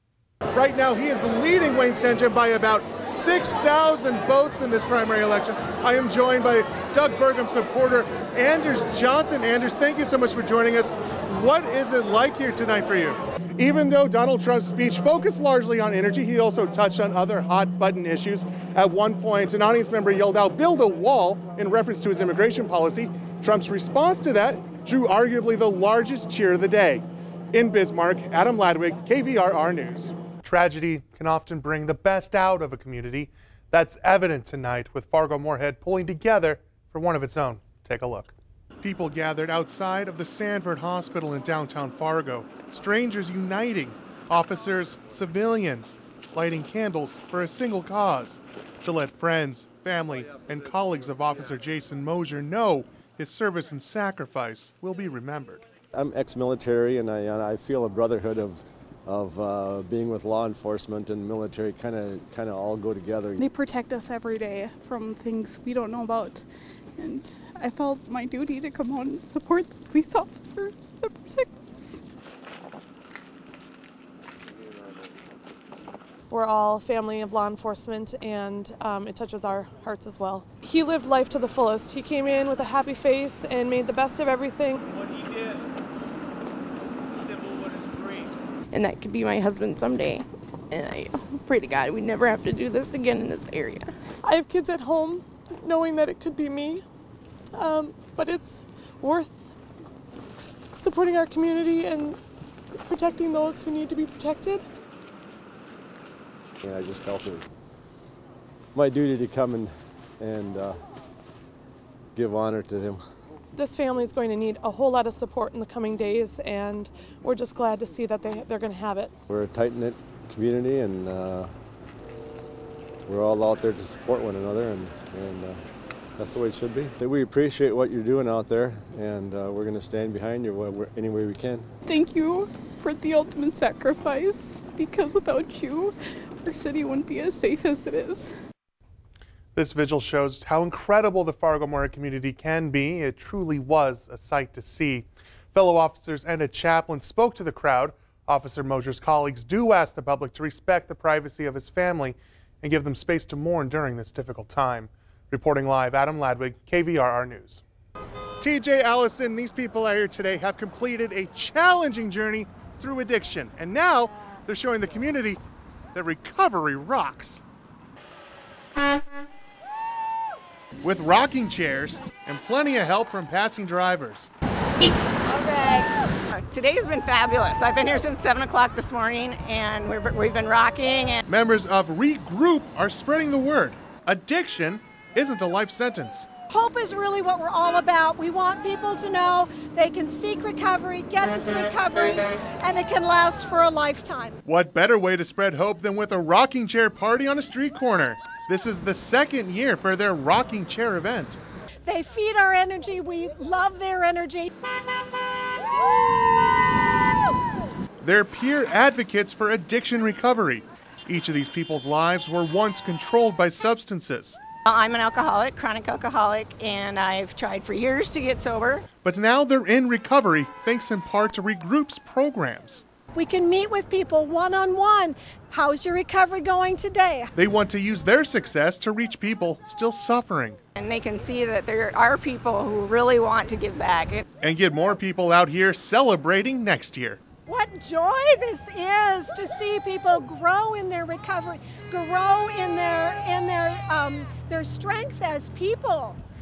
Right now, he is leading Wayne Stenehjem by about 6,000 votes in this primary election. I am joined by Doug Burgum supporter Anders Johnson. Anders, thank you so much for joining us. What is it like here tonight for you? Even though Donald Trump's speech focused largely on energy, he also touched on other hot button issues. At one point, an audience member yelled out, Build a wall, in reference to his immigration policy. Trump's response to that drew arguably the largest cheer of the day. In Bismarck, Adam Ladwig, KVRR News. Tragedy can often bring the best out of a community. That's evident tonight with Fargo Moorhead pulling together for one of its own. Take a look. People gathered outside of the Sanford Hospital in downtown Fargo. Strangers uniting, officers, civilians, lighting candles for a single cause to let friends, family, and colleagues of Officer Jason Moszer know his service and sacrifice will be remembered. I'm ex-military, and I, and I feel a brotherhood of of uh, being with law enforcement and military kind of kind of all go together. They protect us every day from things we don't know about, and I felt my duty to come out and support the police officers that protect us. We're all family of law enforcement, and um, it touches our hearts as well. He lived life to the fullest. He came in with a happy face and made the best of everything. What he did, civil what is great. and that could be my husband someday. And I pray to God we never have to do this again in this area. I have kids at home, knowing that it could be me, um, but it's worth supporting our community and protecting those who need to be protected. And I just felt it was my duty to come and and uh, give honor to him. This family is going to need a whole lot of support in the coming days, and we're just glad to see that they, they're going to have it. We're a tight knit community, and uh, we're all out there to support one another, and and uh, that's the way it should be. We appreciate what you're doing out there, and uh, we're going to stand behind you any way we can. Thank you for the ultimate sacrifice, because without you, our city wouldn't be as safe as it is. This vigil shows how incredible the Fargo Moorhead community can be. It truly was a sight to see. Fellow officers and a chaplain spoke to the crowd. Officer Moszer's colleagues do ask the public to respect the privacy of his family and give them space to mourn during this difficult time. Reporting live, Adam Ladwig, KVRR News. TJ Allison, these people out here today have completed a challenging journey through addiction, and now they're showing the community that recovery rocks. With rocking chairs and plenty of help from passing drivers. Okay. Today's been fabulous. I've been here since 7 o'clock this morning and we've, we've been rocking. And Members of Regroup are spreading the word. addiction isn't a life sentence. Hope is really what we're all about. We want people to know they can seek recovery, get into recovery, and it can last for a lifetime. What better way to spread hope than with a rocking chair party on a street corner? This is the second year for their rocking chair event. They feed our energy. We love their energy. They're peer advocates for addiction recovery. Each of these people's lives were once controlled by substances. I'm an alcoholic, chronic alcoholic, and I've tried for years to get sober. But now they're in recovery thanks in part to Regroup's programs. We can meet with people one on one. How's your recovery going today? They want to use their success to reach people still suffering And they can see that there are people who really want to give back. and get more people out here celebrating next year. What joy this is to see people grow in their recovery, grow in their in their um, their strength as people.